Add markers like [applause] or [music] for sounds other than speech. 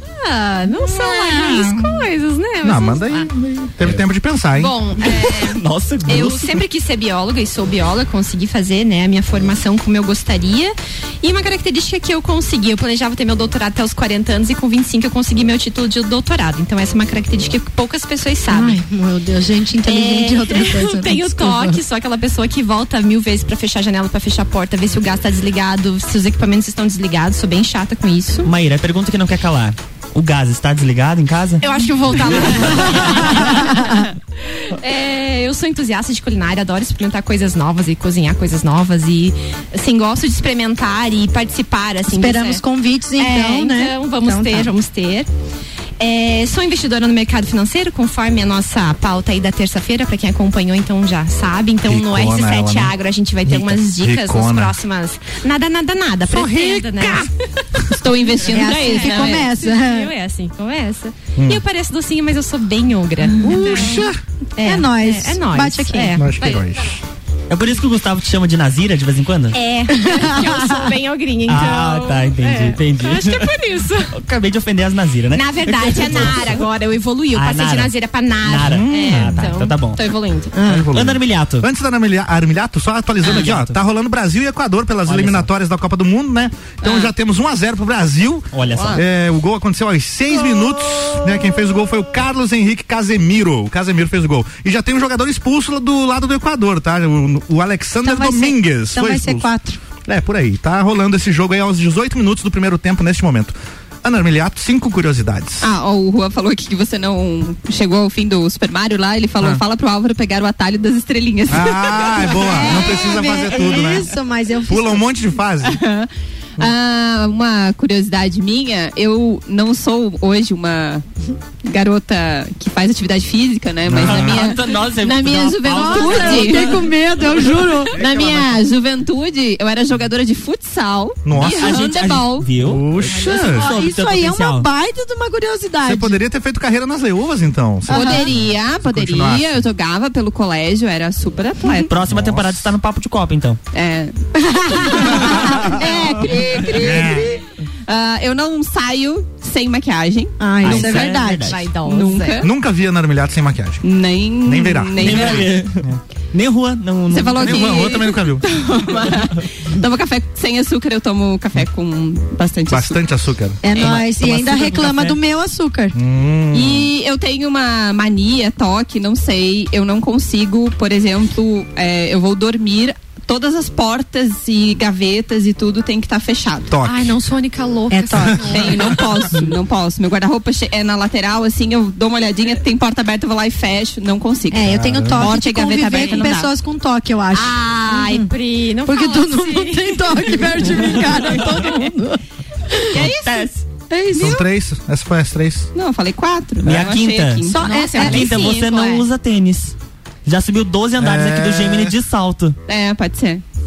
Ah, não são lá grandes coisas, né? Mas Não, vamos manda aí. lá. Teve tempo de pensar, hein? Bom, é, [laughs] Nossa, eu grosso. sempre quis ser bióloga e sou bióloga, consegui fazer né, a minha formação como eu gostaria. E uma característica que eu consegui, eu planejava ter meu doutorado até os 40 anos e com 25 eu consegui meu título de doutorado. Então essa é uma característica que poucas pessoas sabem. Ai, meu Deus, gente inteligente é É, outra [laughs] coisa. Eu tenho Desculpa. toque, sou aquela pessoa que volta mil vezes pra fechar a janela, pra fechar a porta, ver se o gás tá desligado, se os equipamentos estão desligados. Sou bem chata com isso. Maíra, pergunta que não quer calar. O gás está desligado em casa? Eu acho que eu vou voltar [laughs] lá. É, eu sou entusiasta de culinária, adoro experimentar coisas novas e cozinhar coisas novas e assim gosto de experimentar e participar assim. Esperamos dessa- convites, então, É, né? Então vamos Então ter, tá. vamos ter. É, sou investidora no mercado financeiro, conforme a nossa pauta aí da terça-feira, para quem acompanhou, então já sabe. Então no Ricona R7 ela, né? Agro a gente vai ter umas dicas nas Ricona. próximas. Nada, nada, nada. Pretendo, né? [laughs] Estou investindo É pra assim ele. que né? começa. Eu é assim, começa. E eu pareço docinha, mas eu sou bem ogra. tá Puxa! É, nóis. É, é nóis. Bate aqui. Então É. Nós que heróis. É por isso que o Gustavo te chama de Nazira de vez em quando? É, porque eu sou bem ogrinha, então. Ah, tá, entendi, é. entendi. Acho que é por isso. Eu acabei de ofender as Nazira, né? Na verdade, é Nara agora. Eu evoluí. Eu Ah, passei de Nara. Nazira pra Nara. Nara. É, Ah, tá. Então tá bom. Tô evoluindo. É, Ana Armiliato. Antes da Armilha- Armilhato, só atualizando aqui, ó. Armilhato. Tá rolando Brasil e Equador pelas Olha Ah. eliminatórias da Copa do Mundo, né? Então já temos 1x0 pro Brasil. Olha só. É, o gol aconteceu aos 6 minutos, né? Quem fez o gol foi o Carlos Henrique Casemiro. O Casemiro fez o gol. E já tem um jogador expulso do lado do Equador, tá? O, o Alexander vai ser- Domingues. então foi vai ser expulso. quatro. É, por aí. Tá rolando esse jogo aí aos 18 minutos do primeiro tempo neste momento. Ana Armiliato, cinco curiosidades. Ah, ó, o Juan falou aqui que você não chegou ao fim do Super Mario lá. Ele falou: fala pro Álvaro pegar o atalho das estrelinhas. Ah, é boa. Não precisa É, fazer tudo, né? Isso, mas eu fiz. Pula um monte de fase. Ah, uma curiosidade minha, eu não sou hoje uma garota que faz atividade física, né? Mas Ah. na minha, Nossa, [laughs] nossa, eu na vou dar minha uma pausa. Nossa, eu fiquei juventude, com medo, eu juro. [laughs] na minha juventude, eu era jogadora de futsal Nossa, e é A gente, a handeball. gente viu? Puxa. Ó, Soube isso teu aí é uma potencial. baita de uma curiosidade. Você poderia ter feito carreira nas leuvas, então. Ah. Você- Poderia, continuasse. poderia. Eu jogava pelo colégio, era super atleta. Próxima temporada está no Papo de Copa, então. [laughs] É. é, cri, cri, cri. Ah, eu não saio sem maquiagem. Ah, Ah, isso isso é é verdade. verdade. Nunca. Nunca vi Ana Armilhato sem maquiagem. Nem. Nem verá. Nem Nem, verá. É. nem rua, não. Você não- falou Nem que. o Juan Juan também nunca viu. [laughs] Tomo café sem açúcar, eu tomo café com bastante, açúcar. Bastante açúcar. É nóis. E toma ainda açúcar no reclama café. do meu açúcar. E eu tenho uma mania, toque, não sei. Eu não consigo, por exemplo, é, eu vou dormir, todas as portas e gavetas e tudo tem que estar fechado. Toque. Ai, não sou Nica louca. É top. Tenho, não posso, não posso. Meu guarda-roupa che- é na lateral, assim, eu dou uma olhadinha, tem porta aberta, eu vou lá e fecho. Não consigo. É, eu tenho toque Morte de e gaveta conviver aberta com não dá. Ah, pessoas com toque, eu acho. Ai, Pri, não Porque fala todo assim. mundo tem toque perto de mim, cara. Todo mundo. E é isso. É isso. São três. Essa foi as três. Não, eu falei quatro. E Eu a achei quinta? Só essa- eu achei Linda, cinco, você não é. usa tênis. Já subiu 12 andares É. aqui do Gemini [laughs] de salto. É, pode ser.